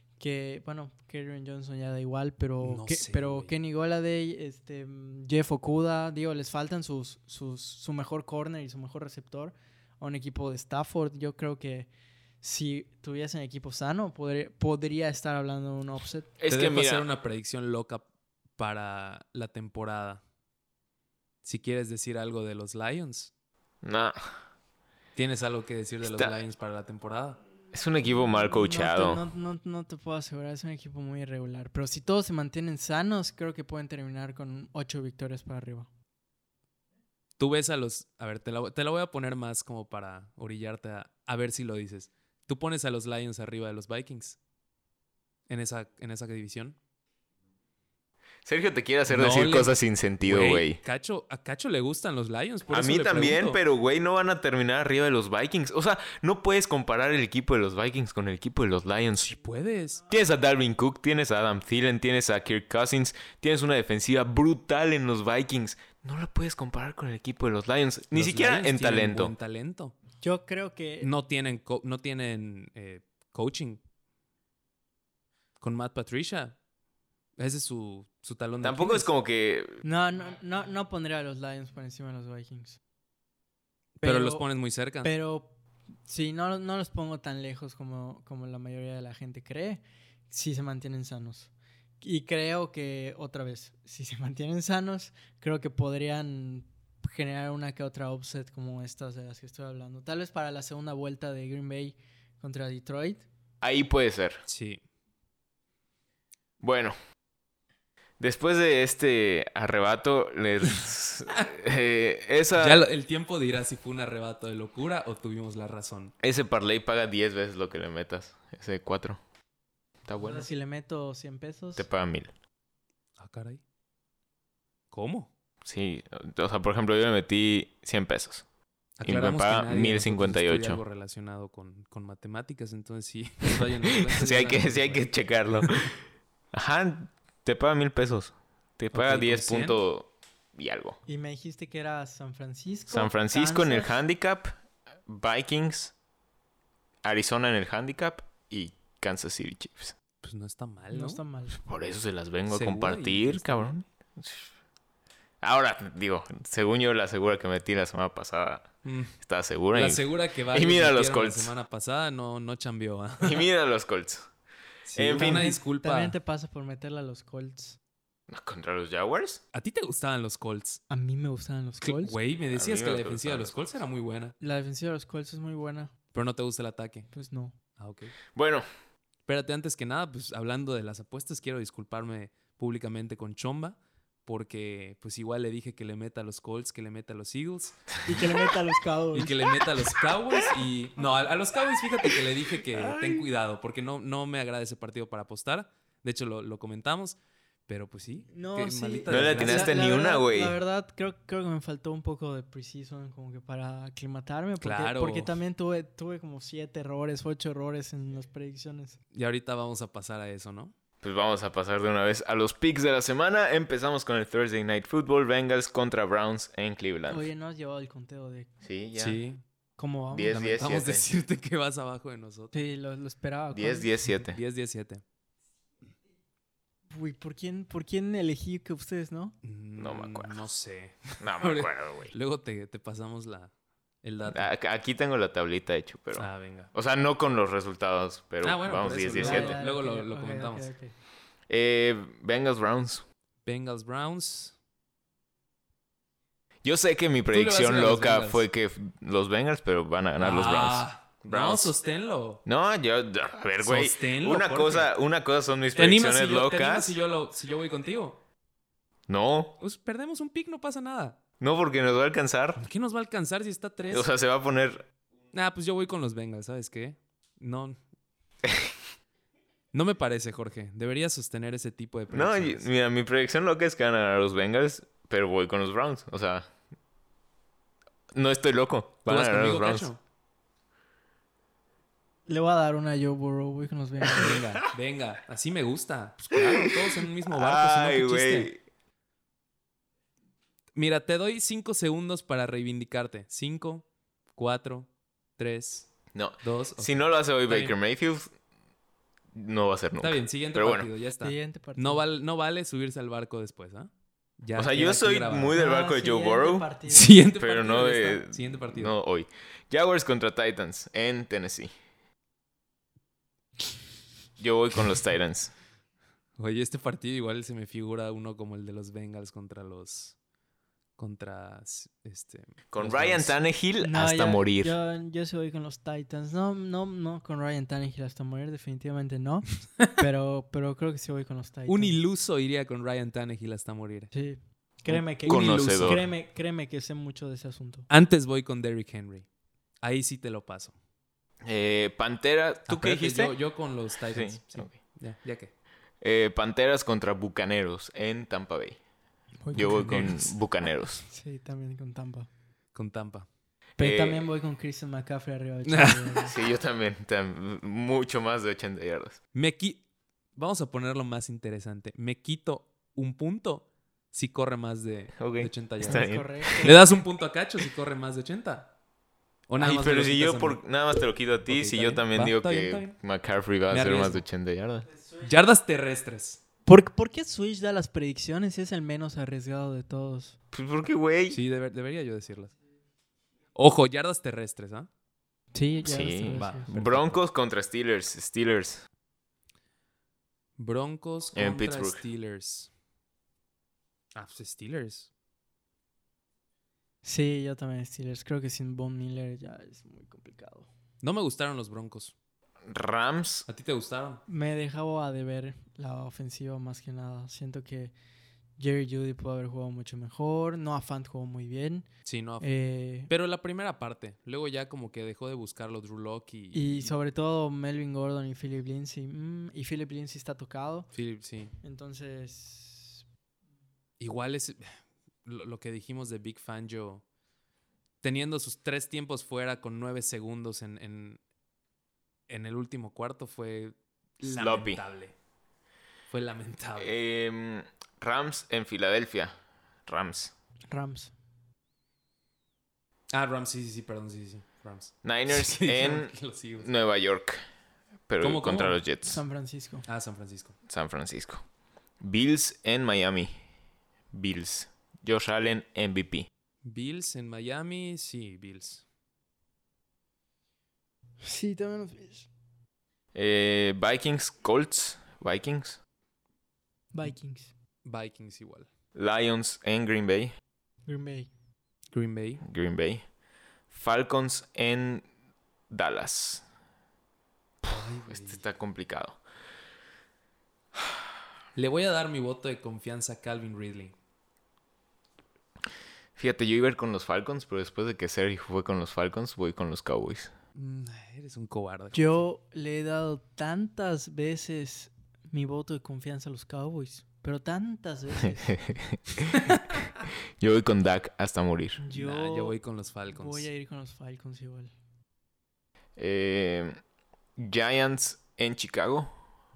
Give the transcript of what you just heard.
que bueno, Kieran Johnson ya da igual, pero, No que- sé, pero güey. Kenny Golladay, este, mm, Jeff Okuda, digo, les faltan sus, sus, su mejor corner y su mejor receptor a un equipo de Stafford. Yo creo que si tuviesen equipo sano, podría, podría estar hablando de un offset. Es Te que dejo mira, hacer una predicción loca para la temporada. Si quieres decir algo de los Lions. nah, ¿Tienes algo que decir de los Está- Lions para la temporada? es un equipo mal coachado. No, te- no- no- no te puedo asegurar, es un equipo muy irregular. Pero si todos se mantienen sanos, creo que pueden terminar con ocho victorias para arriba. Tú ves a los... A ver, te la, te la voy a poner más como para orillarte a, a ver si lo dices. ¿Tú pones a los Lions arriba de los Vikings? ¿En esa, en esa división? Sergio te quiere hacer No decir le- cosas sin sentido, güey. Cacho, a Cacho le gustan los Lions. por A eso mí le también, pregunto. pero güey, no van a terminar arriba de los Vikings. O sea, no puedes comparar el equipo de los Vikings con el equipo de los Lions. Si puedes. Tienes a Dalvin Cook, tienes a Adam Thielen, tienes a Kirk Cousins, tienes una defensiva brutal en los Vikings. No la puedes comparar con el equipo de los Lions, ni Los siquiera Lions en tienen talento. buen talento. Yo creo que No tienen, co- no tienen eh, coaching con Matt Patricia. Ese es su, su talón de Tampoco es Aquiles. como que No, no, no, no pondría a los Lions por encima de los Vikings. Pero, los pones muy cerca. Pero sí, no, no los pongo tan lejos como, como la mayoría de la gente cree. Si se mantienen sanos. Y creo que, otra vez, si se mantienen sanos, creo que podrían generar una que otra offset como estas de las que estoy hablando. Tal vez para la segunda vuelta de Green Bay contra Detroit. ahí puede ser. Sí. Bueno, después de este arrebato, les, eh, esa- Ya lo- el tiempo dirá si fue un arrebato de locura o tuvimos la razón. ese parlay paga 10 veces lo que le metas. Ese 4. Está Bueno. Ah, bueno. si le meto 100 pesos. Te paga 1000. Ah, caray. ¿Cómo? Sí, o sea, por ejemplo, yo le metí 100 pesos. Y me Aclaramos que paga nadie de nosotros 1058. estudia algo relacionado con, con matemáticas, entonces sí. nos vayan a clase, Sí hay ya que, verán, sí hay güey. que checarlo. Ajá, te paga 1000 pesos. Te paga Ok, ¿con 10 100? punto y algo. Y me dijiste que era San Francisco. San Francisco en el Kansas. handicap, Vikings, Arizona en el handicap y Kansas City Chiefs. Pues no está mal, ¿no? No está mal. Por eso se las vengo a Segura y compartir, está cabrón. Ahora, digo, según yo la segura que metí la semana pasada, Mm. estaba segura. La Y, segura que va y mira los Colts. La semana pasada no, no chambeó. ¿ah? y mira los Colts. Sí, En fin. Una disculpa. También te pasa por meterla a los Colts. Contra los Jaguars. ¿A ti te gustaban los Colts? A mí me gustaban los Colts. Güey, me decías mí que me la defensiva gustaban de los los Colts era muy buena. La defensiva de los Colts es muy buena. Pero no te gusta el ataque. Pues no. Ah, ok. Bueno, Espérate, antes que nada, pues hablando de las apuestas, quiero disculparme públicamente con Chomba. Porque, pues igual le dije que le meta a los Colts, que le meta a los Eagles Y que le meta a los Cowboys. y que le meta a los Cowboys. Y no, a, a los Cowboys, fíjate que le dije que ten cuidado, porque no, no me agrada ese partido para apostar. De hecho, lo, lo comentamos. Pero pues sí. No, qué sí. maldita No le desgracia. atinaste ni verdad- una, güey. La verdad, creo, creo que me faltó un poco de precision como que para aclimatarme. Porque, Claro. Porque también tuve, tuve como siete errores, ocho errores en las predicciones. Y ahorita vamos a pasar a eso, ¿no? Pues vamos a pasar de una vez a los picks de la semana. Empezamos con el Thursday Night Football, Bengals contra Browns en Cleveland. Oye, no has llevado el conteo de Sí, ya. Sí. cómo vamos. Diez. Lamentamos 10-7. decirte que vas abajo de nosotros. Sí, lo, lo esperaba. 10, 10, 7. 10-17. Uy, ¿por quién, ¿por quién elegí que ustedes, no? No me acuerdo. Mm, No sé. No me acuerdo, güey. Luego te, te pasamos la, el dato. Ah, Ac- Aquí tengo la tablita, de hecho, pero. venga. O sea, no con los resultados, pero Ah, bueno, vamos por eso, 10, luego- 17. ya, Luego lo- lo comentamos. ok, ok. Eh, Bengals Browns. Bengals Browns. Yo sé que le mi vas a ir a predicción los loca Bengals. fue que f- los Bengals, pero van a ganar los Browns. Ah, No, Browns. sosténlo. No, yo, a ver, güey. Sosténlo, Una Jorge. cosa, una cosa son mis ¿Te animas, predicciones si yo, te animas locas. si yo, lo- si yo voy contigo? No, Pues perdemos un pick, no pasa nada. no porque nos va a alcanzar. ¿Por qué nos va a alcanzar si está 3? O sea, se va a poner. nah, pues yo voy con los Bengals, ¿sabes qué? No. No me parece, Jorge. Deberías sostener ese tipo de No, y- predicciones. mira, mi predicción loca es que van a ganar los Bengals, pero voy con los Browns. O sea, No estoy loco. Van a vas ganar los conmigo, Browns. Cacho? Le voy a dar una a Joe Burrow, güey, con los Bengals. Venga, venga, así me gusta. Pues claro, todos en un mismo barco, si no, Ay, qué chiste. güey. Mira, te doy cinco segundos para reivindicarte. Cinco, cuatro, tres, No. dos. ok. Si no lo hace hoy Está Baker bien. Mayfield, no va a ser nunca. Está bien, siguiente Pero bueno. partido, ya está. Siguiente partido. No, val- no vale subirse al barco después, ¿ah? Ya O sea, queda yo aquí soy grabado. muy del barco de Joe siguiente Burrow. partido. Siguiente Pero partido. no ya de. está. Siguiente partido. No hoy. Jaguars contra Titans en Tennessee. Yo voy con los Titans. Oye, este partido igual se me figura uno como el de los Bengals contra los. Contra. Este, Con los Ryan Browns. Tannehill No, hasta yo- morir. Yo, yo sí voy con los Titans. No, no, no, con Ryan Tannehill hasta morir, definitivamente no. pero, pero creo que sí voy con los Titans. Un iluso iría con Ryan Tannehill hasta morir. Sí. Créeme que, Un Conocedor. iluso. créeme, créeme que sé mucho de ese asunto. Antes voy con Derrick Henry. Ahí sí te lo paso. Eh, Pantera. ¿Tú qué Espérate, dijiste? Yo, yo con los Titans. Sí, sí. ok. Ya, ya que. Eh, Panteras contra Bucaneros en Tampa Bay. Yo voy con Bucaneros. Bucaneros. Sí, también con Tampa. Con Tampa. Pero Eh, también voy con Christian McCaffrey arriba de Chicago, güey. Sí, yo también. tam- mucho más de 80 yardas. Me qui- Vamos a ponerlo más interesante. Me quito un punto si corre más de Ok, 80 está yardas. Es bien. correcto. ¿Le das un punto a Cacho si corre más de 80? ¿O Ay, más me pero lo si quitas yo a mí? por, nada más te lo quito a ti, Ok, está si yo bien. también Va, digo está bien, que está bien. McCaffrey va a Me hacer más arriesgo. de 80 yardas. Yardas terrestres. ¿Por, por qué Switch da las predicciones si es el menos arriesgado de todos? Pues porque, güey. Sí, debe- debería yo decirlas. Ojo, yardas terrestres, ¿ah? Sí, ya Sí, está, va. gracias. Broncos contra Steelers. Steelers. Broncos En contra Pittsburgh. Steelers. Ah, pues Steelers. Sí, yo también Steelers. Creo que sin Von Miller ya es muy complicado. No me gustaron los Broncos. Rams. ¿A ti te gustaron? Me dejaba a deber la ofensiva más que nada. Siento que Jerry Judy pudo haber jugado mucho mejor. Noah Fant jugó muy bien. Sí, no. Eh, Pero la primera parte. Luego ya como que dejó de buscarlo Drew Lock y... y sobre todo Melvin Gordon y Philip Lindsay. Mm, y Philip Lindsay está tocado. Philip, sí. Entonces, Igual es lo, lo que dijimos de Big Fangio, teniendo sus tres tiempos fuera con nueve segundos en, en, en el último cuarto fue Sloppy. lamentable. Fue lamentable. em, Rams en Filadelfia. Rams. Rams. ah, Rams, sí, sí, sí, perdón, sí, sí, Rams. Niners Sí, dijeron en que los Eagles. Nueva York. Pero ¿Cómo, contra cómo? los Jets. San Francisco. Ah, San Francisco. San Francisco. Bills en Miami. Bills. Josh Allen, MVP. Bills en Miami, sí, Bills. Sí, también los Bills. Eh, Vikings, Colts. Vikings. Vikings. Vikings igual. Lions en Green Bay. Green Bay. Green Bay. Green Bay. Falcons en Dallas. Ay, güey. Este está complicado. Le voy a dar mi voto de confianza a Calvin Ridley. Fíjate, yo iba a ir con los Falcons, pero después de que Sergio fue con los Falcons, voy con los Cowboys. Mm, eres un cobarde. Yo le he dado tantas veces mi voto de confianza a los Cowboys. Pero tantas veces. yo voy con Dak hasta morir. Yo, Nah, yo voy con los Falcons. voy a ir con los Falcons igual. Eh, Giants en Chicago.